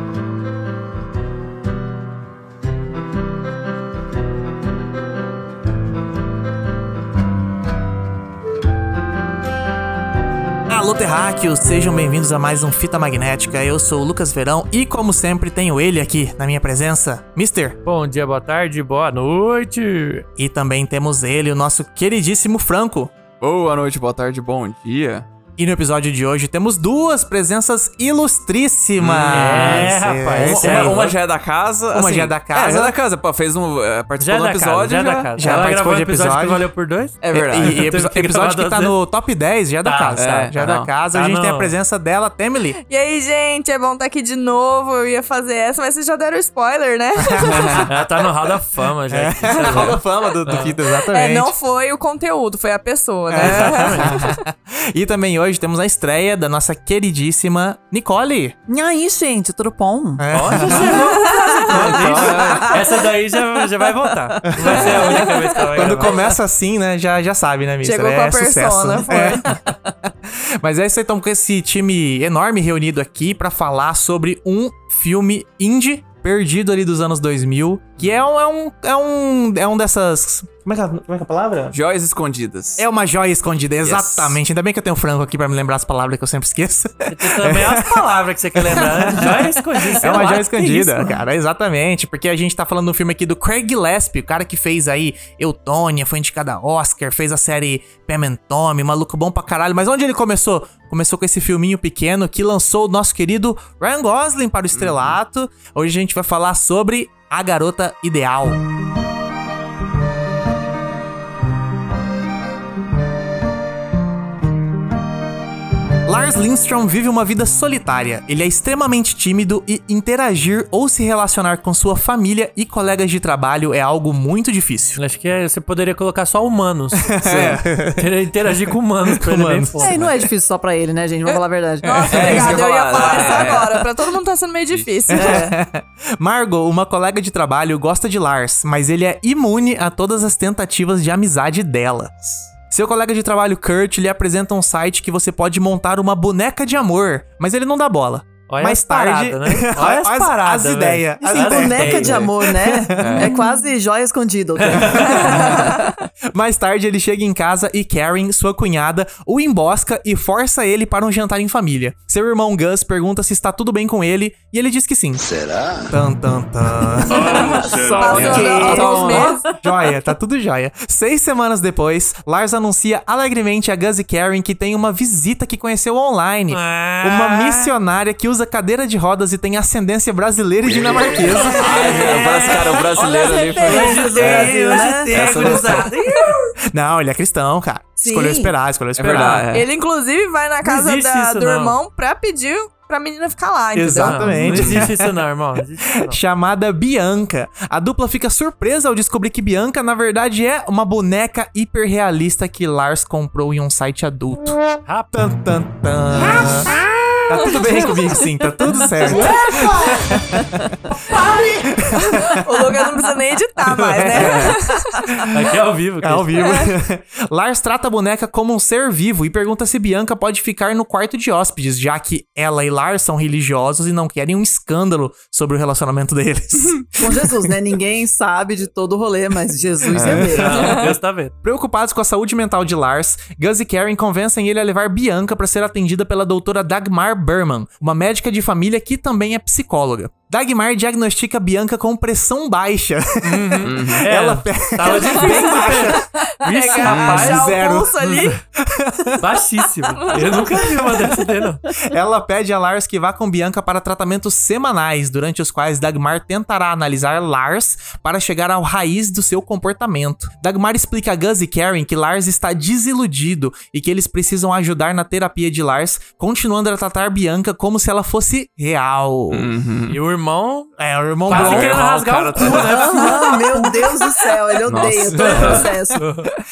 Alô, terráqueos, sejam bem-vindos a mais um Fita Magnética. Eu sou o Lucas Verão e, como sempre, tenho ele aqui na minha presença, Mister. Bom dia, boa tarde, boa noite. E também temos ele, o nosso queridíssimo Franco. Boa noite, boa tarde, bom dia. E no episódio de hoje temos duas presenças ilustríssimas. É, rapaz, Esse é aí. uma, uma já é da casa. Uma já é da casa. É, já é da casa. Pô, fez um. é, Já Participou é do da casa, episódio. já é da casa. já Ela participou gravou um de episódio que episódio. valeu por dois? É E, verdade. e episo- Teve que episódio que gravar tá duas no top 10, já é da Tá, casa. é, já é tá da não. casa, a Tá gente tem a não. presença dela, Temily. E aí, gente, é bom estar aqui de novo. Eu ia fazer essa, mas vocês já deram spoiler, né? Ela tá no Hall da Fama, já. Hall da fama do, do Fita, É, exatamente. É. não foi o conteúdo, foi a pessoa, né? E também hoje temos a estreia da nossa queridíssima Nicole. E aí, gente, tudo bom? Essa daí já, já vai voltar. Vai ser a única vez que ela vai Quando gravar. começa assim, né, já, já sabe, né, Mister? Chegou é com a sucesso. persona, foi. É. Mas é isso aí, estamos com esse time enorme reunido aqui pra falar sobre um filme indie perdido ali dos anos 2000, que é um... É um, é um, é um dessas... Como é, que, é- como é que é a palavra? Joias escondidas. É uma joia escondida, exatamente. Ainda bem que eu tenho o Franco aqui pra me lembrar as palavras que eu sempre esqueço. Tem também é as palavras que você quer lembrar. né? Joia escondida. sei É uma lá, joia que escondida, isso, mano? cara, exatamente. Porque a gente tá falando do filme aqui do Craig Gillespie, o cara que fez aí Eutônia, foi indicada a Oscar, fez a série Pam and Tommy, maluco bom pra caralho. Mas onde ele começou? Começou com esse filminho pequeno que lançou o nosso querido Ryan Gosling para o estrelato. Hoje a gente vai falar sobre A Garota Ideal. Lars Lindstrom vive uma vida solitária. Ele é extremamente tímido e interagir ou se relacionar com sua família e colegas de trabalho é algo muito difícil. Acho que é- você poderia colocar só humanos. É. Teria- Interagir com humanos pra ele é bem Humanos. foda. É, e não é difícil só pra ele, né, gente? Vamos falar a verdade. Nossa, É, isso que eu obrigada. ia Eu ia falar, falar né? isso É. agora. Pra todo mundo tá sendo meio difícil. né? Margot, uma colega de trabalho, gosta de Lars, mas ele é imune a todas as tentativas de amizade dela. Seu colega de trabalho, Kurt, lhe apresenta um site que você pode montar uma boneca de amor, mas ele não dá bola. Olha Mais as paradas, tarde- né? Olha as As- paradas. as velho. ideias, as Assim, ideias. boneca de velho. amor, né? É, quase joia escondida. Mais tarde, ele chega em casa e Karen, sua cunhada, o embosca e força ele para um jantar em família. Seu irmão Gus pergunta se está tudo bem com ele e ele diz que sim. Será? Tan, tan, tan. É. Passou um alguns meses. então, Joia, tá tudo joia. Seis semanas depois, Lars anuncia alegremente a Gus e Karen que tem uma visita que conheceu online. Ah. Uma missionária que usa cadeira de rodas e tem ascendência brasileira e dinamarquesa. É, o bras- cara, o brasileiro ali foi. Hoje tem, né? hoje tem, Essa não- é gurizada. Não, ele é cristão, cara. Sim. Escolheu esperar, escolheu É esperar. verdade. é. Ele, inclusive, vai na casa existe da- isso, do não. irmão pra pedir pra menina ficar lá, entendeu? Exato. Exatamente. Não, não existe isso não, irmão. Não existe isso não. chamada Bianca. A dupla fica surpresa ao descobrir que Bianca, na verdade, é uma boneca hiperrealista que Lars comprou em um site adulto. Rapaz. Tan, tan, tan. Tá tudo bem comigo, sim, tá tudo certo. O Lucas não precisa nem editar mais, né? Aqui é ao vivo. É Cristian. ao vivo. Lars trata a boneca como um ser vivo e pergunta se Bianca pode ficar no quarto de hóspedes, já que ela e Lars são religiosos e não querem um escândalo sobre o relacionamento deles. Com Jesus, né? Ninguém sabe de todo o rolê, mas Jesus é mesmo. Ah, Deus tá vendo. Preocupados com a saúde mental de Lars, Gus e Karen convencem ele a levar Bianca para ser atendida pela doutora Dagmar Berman, uma médica de família que também é psicóloga. Dagmar diagnostica Bianca com pressão baixa. É, Ela É, pe- tava difícil. Vixe, tá rapaz, Achar zero. o pulso ali. é baixíssimo. Eu nunca vi uma dessa daí, não. Ela pede a Lars que vá com Bianca para tratamentos semanais, durante os quais Dagmar tentará analisar Lars para chegar à raiz do seu comportamento. Dagmar explica a Gus e Karen que Lars está desiludido e que eles precisam ajudar na terapia de Lars, continuando a tratar Bianca como se ela fosse real. E o irmão É, o irmão Uhum. quase Bron- querendo rasgar o cu, né? Ah, meu Deus do céu, ele odeia todo o processo.